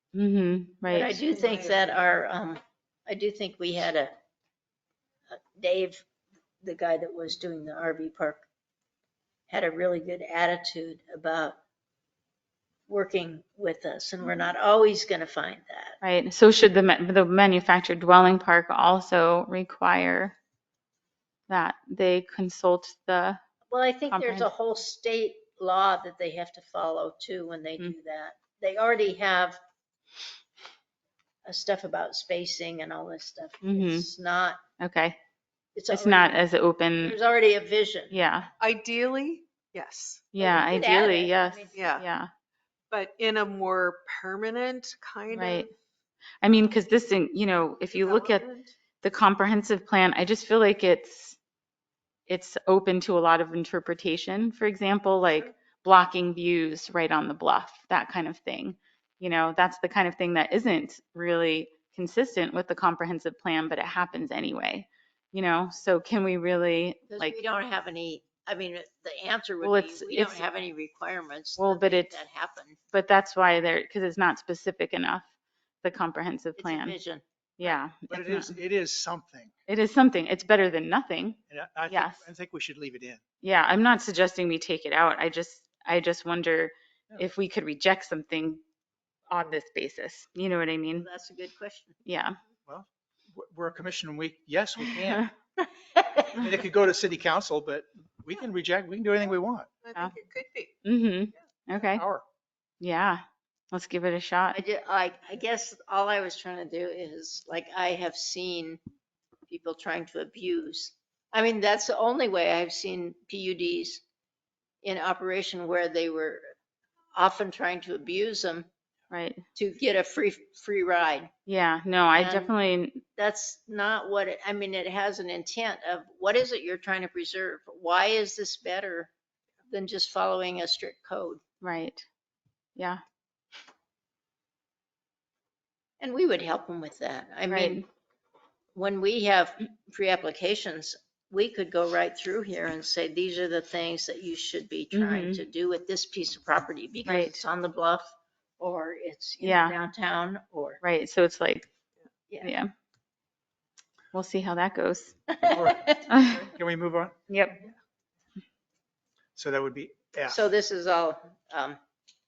hmm But I right. do think that our, um, I do think we had a, uh, Dave, the guy that was doing the RV park, had a really good attitude about working with us, and we're not always gonna find that. Right, so should the, ma- the manufactured dwelling park also require that they consult the, Well, I think there's a whole state law that they have to follow too when they Mm-hmm. do that. They already have uh, stuff about spacing and all this stuff. Mhm. It's not, okay, it's. it's already- not as open, There's already a vision. yeah, Ideally, yes, yeah, we could add ideally, it. yes, I mean- yeah, yeah, but in a more permanent kind of. right. I mean, because this, in- you know, if you look at development. the comprehensive plan, I just feel like it's, it's open to a lot of interpretation. For example, like blocking views right on the bluff, that kind of thing. You know, that's the kind of thing that isn't really consistent with the comprehensive plan, but it happens anyway. You know, so can we really, Because like, we don't have any, I mean, the answer Well, would be, it's- we don't it's- have any requirements. Well, that but make it's That happen. but that's why there, because it's not specific enough, the comprehensive It's a plan. vision. Yeah. But it it's is, not- it is something. It is something. It's better than nothing. And I- I think, Yes. I think we should leave it in. Yeah, I'm not suggesting we take it out. I just, I just wonder Yeah. if we could reject something on this basis. You know what I mean? That's a good question. Yeah. We're- We're a commission and we, yes, we can. I mean, it could go to city council, but we can reject, we can do anything we want. I think it could be. Mm-hmm. Okay. Our- Yeah. Let's give it a I shot. did, I, I guess all I was trying to do is, like, I have seen people trying to abuse. I mean, that's the only way I've seen PUDs in operation where they were often trying to abuse them Right. to get a free, free ride. Yeah. No, I And- definitely, that's not what it, I mean, it has an intent of what is it you're trying to preserve? Why is this better than just following a strict code? right. Yeah. And we would help them with that. I Right. mean, when we have pre-applications, we could go right through here and say, these are the things that you should be trying Mhm. to do with this piece of property because Right. it's on the bluff or it's in Yeah. downtown or. Right. So it's like, Yeah. yeah. We'll see how that goes. Alright. Can we move on? Yep. So that would be F. So this is all, um,